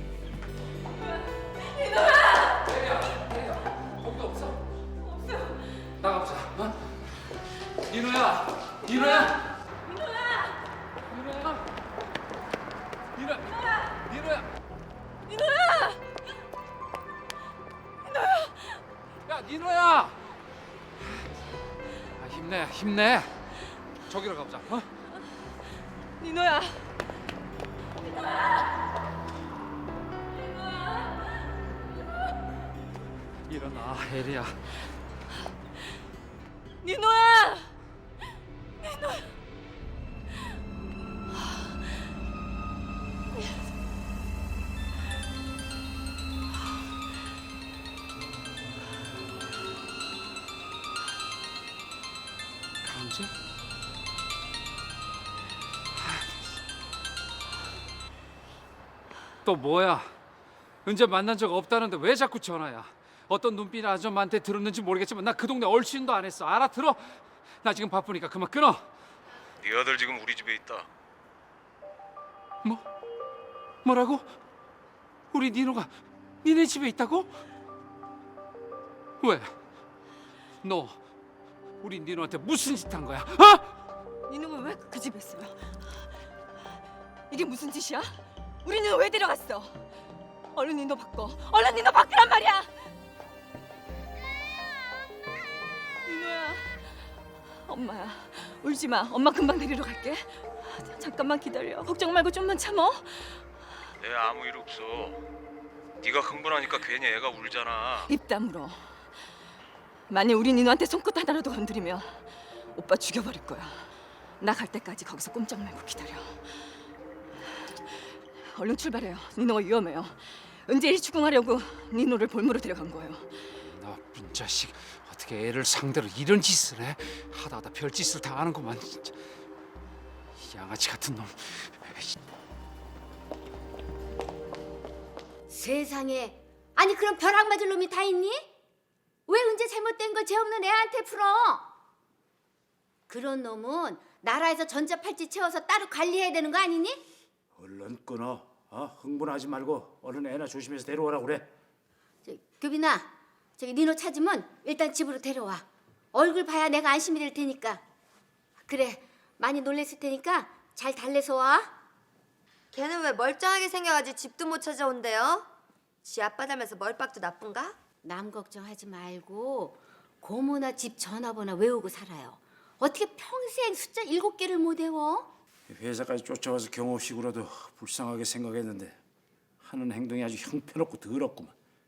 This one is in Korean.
거기 없어? 없어. 나가보자. 어? 민호야. 민호야. 민호야. 아, 힘내, 힘내. 저기로 가보자. 어? 니노야. 일어나, 혜리야. 니노야. 강재? 또 뭐야? 은재 만난 적 없다는데 왜 자꾸 전화야? 어떤 눈빛 아줌마한테 들었는지 모르겠지만 나 그 동네 얼씬도 안 했어. 알아들어? 나 지금 바쁘니까 그만 끊어. 네 아들 지금 우리 집에 있다. 뭐? 뭐라고? 우리 니노가 니네 집에 있다고? 왜? 너 우리 니노한테 무슨 짓 한 거야? 어? 니노가 왜그 집에 있어요? 이게 무슨 짓이야? 우리 니노 왜 데려갔어? 얼른 니노 바꿔. 얼른 니노 바꾸란 말이야. 니노야. 엄마야. 울지 마. 엄마 금방 데리러 갈게. 자, 잠깐만 기다려. 걱정 말고 좀만 참어. 애 아무 일 없어. 네가 흥분하니까 괜히 애가 울잖아. 입 다물어. 만약 우리 니노한테 손끝 하나라도 건드리면 오빠 죽여버릴 거야. 나 갈 때까지 거기서 꼼짝 말고 기다려. 얼른 출발해요. 니노가 위험해요. 은재를 추궁하려고 니노를 볼모로 데려간 거예요. 나쁜 자식 어떻게 애를 상대로 이런 짓을 해? 하다하다 별짓을 다 하는구만 진짜 양아치 같은 놈. 세상에 아니 그럼 벼락 맞을 놈이 다 있니? 왜 언제 잘못된 걸 죄 없는 애한테 풀어? 그런 놈은 나라에서 전자 팔찌 채워서 따로 관리해야 되는 거 아니니? 얼른 끊어. 어? 흥분하지 말고 얼른 애나 조심해서 데려오라 그래. 저, 교빈아 저기 니노 찾으면 일단 집으로 데려와 얼굴 봐야 내가 안심이 될 테니까 그래 많이 놀랬을 테니까 잘 달래서 와 걔는 왜 멀쩡하게 생겨가지고 집도 못 찾아온대요? 지 아빠 닮아서 멀빡도 나쁜가? 남 걱정하지 말고 고모나 집 전화번호 외우고 살아요 어떻게 평생 숫자 일곱 개를 못 외워? 회사까지 쫓아와서 경호식으로도 불쌍하게 생각했는데 하는 행동이 아주 형편없고 더럽구만.